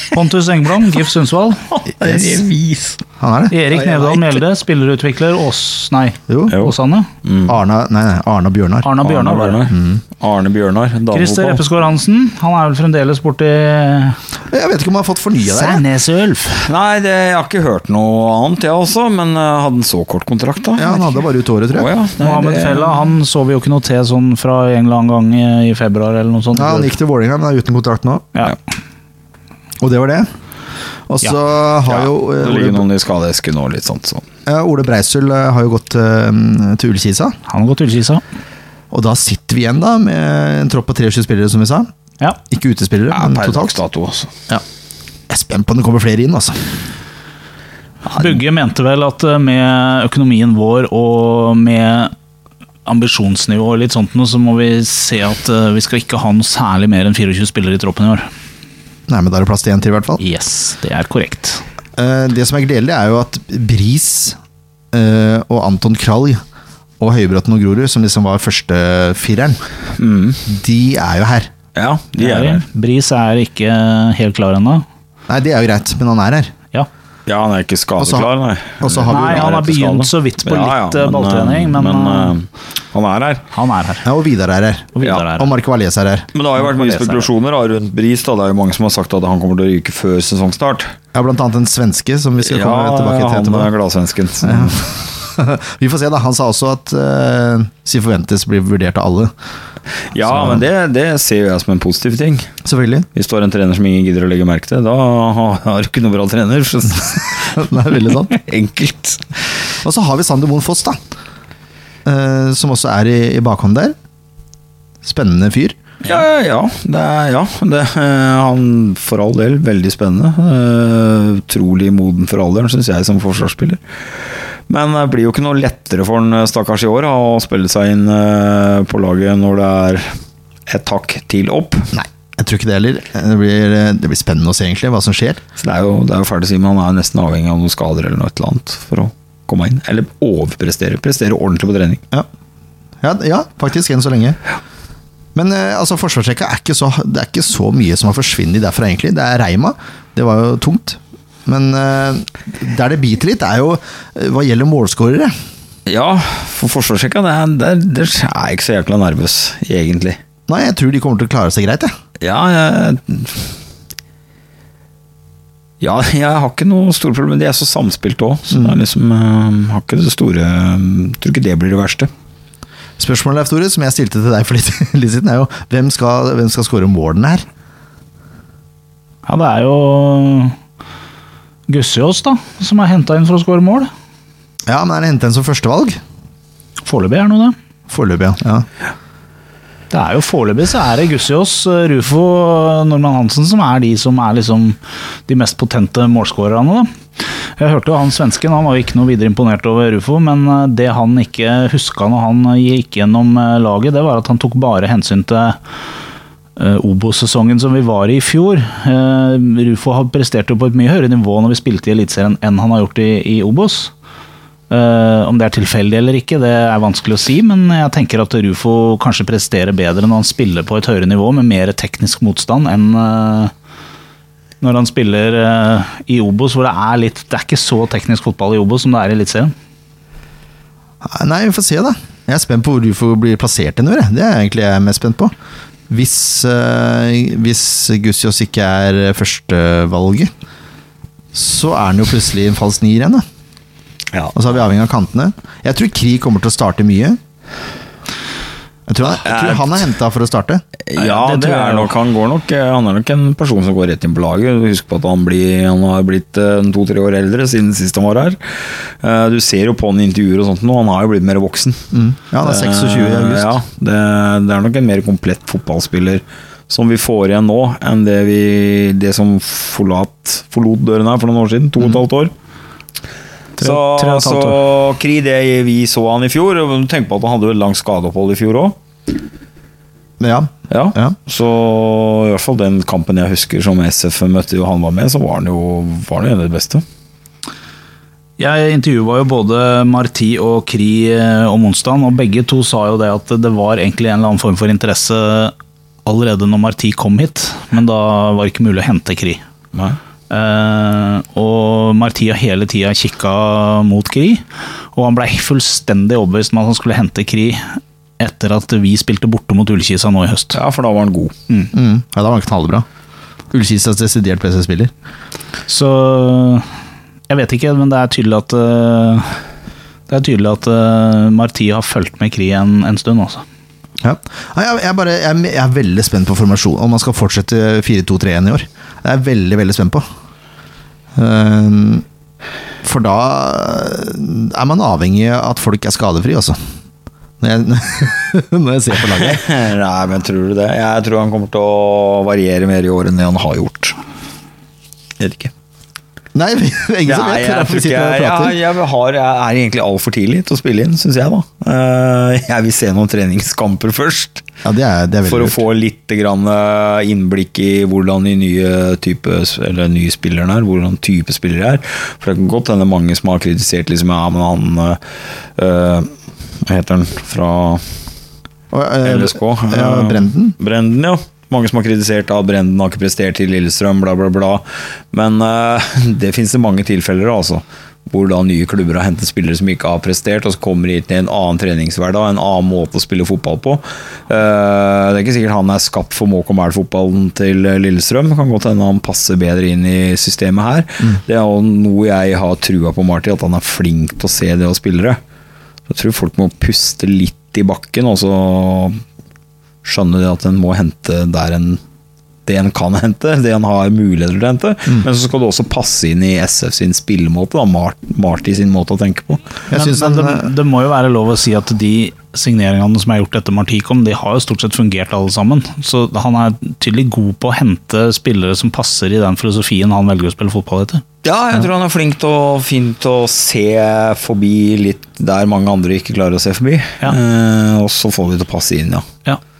Pontus Engblom, GIF Sundsvall. Yes. Revis. Han er det. Erik Nei, jeg Nevdal vet. Mjelde, spillerutvikler Ås... Nei, Jo. Jo. Åsane. Arna, nei, nei, Arna Bjørnar. Arna Arne Bjørnar. var det. Bjørnar. Arne Bjørnar, Christer damefotball. Eppeskår Hansen. Han er vel fremdeles borti Jeg vet ikke om han har fått fornya der. jeg. Sandnes Ulf. Nei, det, jeg har ikke hørt noe annet, jeg også, men eh, hadde en så kort kontrakt, da? Ja, han hadde bare ut året, tror jeg. Å, ja. Nei, Mohammed det- Fella han så vi jo ikke noe til sånn fra en eller annen gang i- i februar eller noe sånt. Ja, han gikk til Vålerenga, men er uten kontrakt nå. Ja. Og det var det. Og så har jo Ja, eh, det ligger Ole, noen i skadeesken og litt sånn sånt. Så. ja, Ole Breisel eh, har jo gått eh, til Ullkisa. Han har gått til Kisa. Og da sitter vi igjen da med en tropp på 23 spillere, som vi sa. Ja. Ikke utespillere, Ja, men per dags totalt. dato, altså. Ja. Jeg er spent på om det kommer flere inn, altså. Bugge mente vel at eh, med økonomien vår og med ambisjonsnivå og litt sånt noe, så må vi se at eh, vi skal ikke ha noe særlig mer enn 24 spillere i troppen i år. Nei, men da er det plass til én til, i hvert fall. Yes, det er korrekt. Eh, Det som er gledelig, er jo at Bris eh, og Anton Kralj og Høybråten og Grorud, som liksom var førstefireren, de er jo her. Ja, de er her. Bris er ikke eh, helt klar ennå. Nei, det er jo greit, men han er her. Ja. Ja, han er ikke Og så skadeklar, har- nei. og så har vi jo- Nei, han har etter skade. begynt så vidt på litt, eh, men, balltrening, eh, men, eh, han er her. Han er her. Ja, og Vidar er her. Og Vidar Ja, er Og her. Marco Valles er her. Men det har jo vært mye det er seg, ja. spekulasjoner da, rundt Bris. Da. Det er jo mange som har sagt at han kommer til å ryke før sesongstart. Ja, blant annet den svenske, som vi skal Ja, komme tilbake til han etterpå. er gladsvensken. så- Vi får se, da. Han sa også at uh, si forventes blir vurdert av alle. Ja, men det, det ser jo jeg som en positiv ting. Selvfølgelig. Hvis du har en trener som ingen gidder å legge merke til, da har du ikke noen bra trener. Så Det er veldig sant. sånn. enkelt. Og så har vi Sander Moen Foss, da. Eh, som også er i, i bakhånd der. Spennende fyr. Ja, ja. Det er, ja det, eh, han for all del veldig spennende. Eh, Utrolig moden for alderen, syns jeg, som forsvarsspiller. Men det blir jo ikke noe lettere for han eh, stakkars i år da, å spille seg inn eh, på laget når det er et hakk til opp. Nei, jeg tror ikke det heller. Det blir, eh, det blir spennende å se egentlig hva som skjer. Så det er jo, det er jo ferdig å si, men han er nesten avhengig av noen skader eller noe et eller annet for å komme inn. Eller overprestere. Prestere ordentlig på trening. Ja, ja, ja faktisk, enn så lenge. Men eh, altså, forsvarsrekka er ikke så Det er ikke så mye som har forsvunnet derfra, egentlig. Det er Reima. Det var jo tungt. Men eh, der det biter litt, er jo eh, hva gjelder målskårere. Ja, for forsvarssjekka, det er, det, er- det er jeg ikke så jækla nervøs, egentlig. Nei, jeg tror de kommer til å klare seg greit, jeg. Ja, jeg Ja, jeg har ikke noe store problemer. De er så samspilt òg, så det er liksom eh, Har ikke det store ehm, Tror ikke det blir det verste. Spørsmålet Leif Tore, som jeg stilte til deg for litt, litt siden, er jo hvem skal, hvem skal skåre målene her? Ja, det er jo eh, Gussiås, da, som er henta inn for å skåre mål. Ja, men er det hentet en som førstevalg? Foreløpig er nå det. Foreløpig, ja. ja. Det er jo Foreløpig så er det Gussiås, eh, Rufo og Norman Hansen som er de som er liksom de mest potente målskårerne. da. Jeg hørte jo han svensken, han var jo ikke noe videre imponert over Rufo, men eh, det han ikke huska når han gikk gjennom eh, laget, det var at han tok bare hensyn til eh, Obo-sesongen som vi var i i fjor. Eh, Rufo har prestert jo på et mye høyere nivå når vi spilte i Eliteserien enn han har gjort i, i Obos. Eh, om det er tilfeldig eller ikke, det er vanskelig å si, men jeg tenker at Rufo kanskje presterer bedre når han spiller på et høyere nivå med mer teknisk motstand enn eh, når han spiller eh, i Obos, hvor det er litt Det er ikke så teknisk fotball i Obos som det er i Eliteserien. Ah, Nei, vi får se, da. Jeg er spent på hvor du får bli plassert hen, Det er egentlig jeg er mest spent på. Hvis, uh, hvis Gussiås ikke er førstevalget, så er han jo plutselig en falsk nier igjen, da. Ja. Og så er vi avhengig av kantene. Jeg tror Kri kommer til å starte mye. Jeg tror, han- jeg tror han er henta for å starte. det det, tror jeg er jo. nok Han går nok eh, Han er nok en person som går rett inn på laget. Husk på at han, blir, han har blitt eh, to-tre år eldre siden sist han var her. Eh, Du ser jo på han i intervjuer og sånt nå, han har jo blitt mer voksen. Mm. Ja, han er 26 i august. Eh, Ja, det, det er nok en mer komplett fotballspiller som vi får igjen nå, enn det, vi, det som forlot, forlot døren her for noen år siden. To og et halvt år. Tre- så, tre og et halvt så Kri, det vi så han i fjor og Tenk på at han hadde jo et langt skadeopphold i fjor òg. Men ja. Ja. Ja. Så i hvert fall den kampen jeg husker som SF møtte og han var med, så var han jo, var han jo en av de beste. Jeg intervjua jo både Marti og Kri eh, om onsdagen, og begge to sa jo det at det var egentlig en eller annen form for interesse allerede når Marti kom hit, men da var det ikke mulig å hente Kri. Nei. Eh, og Marti har hele tida kikka mot Kri, og han blei fullstendig overbevist om at han skulle hente Kri etter at vi spilte borte mot Ullkisa nå i høst. Ja, for da var han god. Mm. Ja, da var han knallbra. Ullkisas desidert beste spiller. Så jeg vet ikke, men det er tydelig at eh, Det er tydelig at eh, Marti har fulgt med Kri en, en stund, altså. Ja. Nei, Jeg, jeg, bare, jeg, jeg er veldig spent på formasjon, om man skal fortsette 4-2-3-1 i år. Det er jeg veldig, veldig spent på. Ehm, for da eh, er man avhengig av at folk er skadefri, altså. Når jeg, når jeg ser på laget. Nei, men tror du det? Jeg tror han kommer til å variere mer i år enn det han har gjort. Vet ikke. Nei, vi- det er ingen som Nei, vet. det er jeg, derfor vi tror ikke sitter jeg, her og prater. jeg, jeg, har, jeg er egentlig altfor tidlig til å spille inn, syns jeg. da Eh, Jeg vil se noen treningskamper først, Ja, det er, det er veldig for å lurt. få litt grann eh, innblikk i hvordan de nye, type, eller nye spillerne er, hvordan type spillere er. For det kan godt hende mange som har kritisert liksom, ja, men han eh, eh, Hva heter han fra Og, eh, LSK? Ja, Eh, Brenden. Brenden, ja. Mange som har kritisert at Brenden har ikke prestert til Lillestrøm, bla, bla, bla. Men eh, det finnes det mange tilfeller, altså. Hvor da nye klubber har hentet spillere som ikke har prestert, og så kommer de til en annen treningshverdag, en annen måte å spille fotball på. Eh, det er ikke sikkert han er skapt for Måkom Mæhl-fotballen til eh, Lillestrøm. Det kan godt hende han passer bedre inn i systemet her. Mm. Det er jo noe jeg har trua på Marty, at han er flink til å se det hos spillere. Jeg tror folk må puste litt i bakken, og så skjønne det at en må hente der en det en kan hente, det en har muligheter til å hente. Men så skal det også passe inn i SF sin spillemåte, da, Mart, Marty sin måte å tenke på. Jeg Men, synes men han, det, eh, det må jo være lov å si at de signeringene som er gjort etter Marti kom, de har jo stort sett fungert alle sammen. Så han er tydelig god på å hente spillere som passer i den filosofien han velger å spille fotball etter. Ja, jeg tror han er flink til å, fin til å se forbi litt der mange andre ikke klarer å se forbi. Ja. Eh, og så får vi det til å passe inn, ja. Ja.